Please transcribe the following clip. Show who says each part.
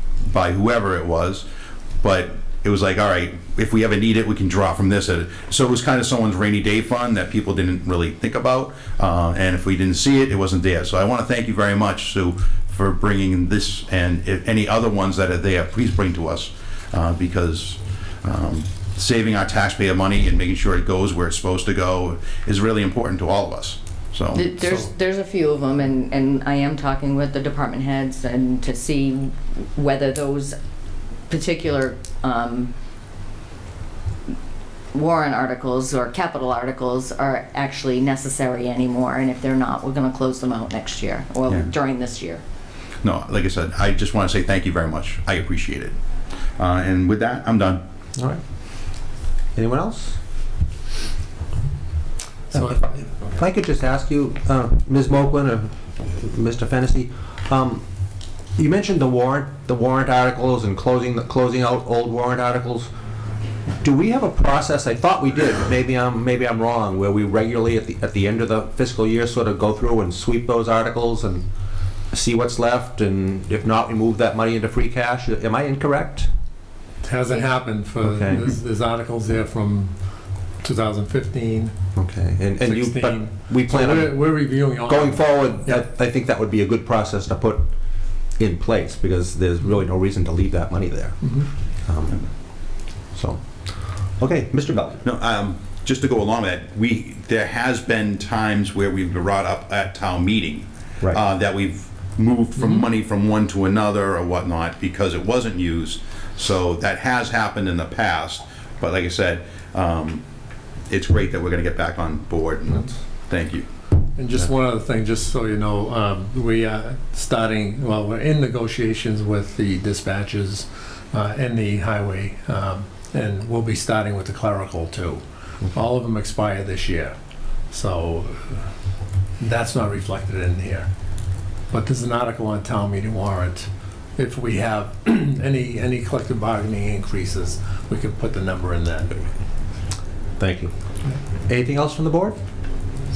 Speaker 1: by whoever it was, but it was like, all right, if we ever need it, we can draw from this. Uh, So it was kind of someone's rainy day fund that people didn't really think about, uh, and if we didn't see it, it wasn't there. So I want to thank you very much, Sue, for bringing this and if any other ones that are there, please bring to us, uh, because um, saving our taxpayer money and making sure it goes where it's supposed to go is really important to all of us, so.
Speaker 2: Th- There's, there's a few of them, and, and I am talking with the department heads and to see whether those particular, um, warrant articles or capital articles are actually necessary anymore, and if they're not, we're gonna close them out next year,
Speaker 1: Yeah.
Speaker 2: or during this year.
Speaker 1: No, like I said, I just want to say thank you very much. I appreciate it. Uh, and with that, I'm done.
Speaker 3: All right. Anyone else?
Speaker 4: So
Speaker 3: Uh, If I could just ask you, uh, Ms. Moquin or Mr. Fennessy, um, you mentioned the warrant, the warrant articles and closing, the closing out old warrant articles. Do we have a process, I thought we did, but maybe I'm, maybe I'm wrong, where we regularly at the, at the end of the fiscal year sort of go through and sweep those articles and see what's left, and if not, we move that money into free cash? Am I incorrect?
Speaker 4: it hasn't happened for,
Speaker 3: Okay.
Speaker 4: there's, there's articles there from 2015,
Speaker 3: Okay. And, and you, but
Speaker 4: 16.
Speaker 3: we
Speaker 4: So
Speaker 3: plan on.
Speaker 4: we're, we're reviewing all.
Speaker 3: Going forward, I
Speaker 4: Yeah.
Speaker 3: I think that would be a good process to put in place, because there's really no reason to leave that money there.
Speaker 4: Mhm.
Speaker 3: Um, So, okay, Mr. Belton.
Speaker 1: No, um, just to go along with that, we there has been times where we've brought up at town meeting
Speaker 3: Right.
Speaker 1: uh, that we've moved from money from one to another or whatnot because it wasn't used. So that has happened in the past. But like I said, um, it's great that we're going to get back on board. And thank you.
Speaker 4: And just one other thing, just so you know, um, we are starting, well, we're in negotiations with the dispatches uh, and the highway, um, and we'll be starting with the clerical too.
Speaker 3: Mm-hmm.
Speaker 4: All of them expire this year, so uh, that's not reflected in here. But there's an article on town meeting warrant. If we have any, any collective bargaining increases, we could put the number in that.
Speaker 3: Thank you. Anything else from the board?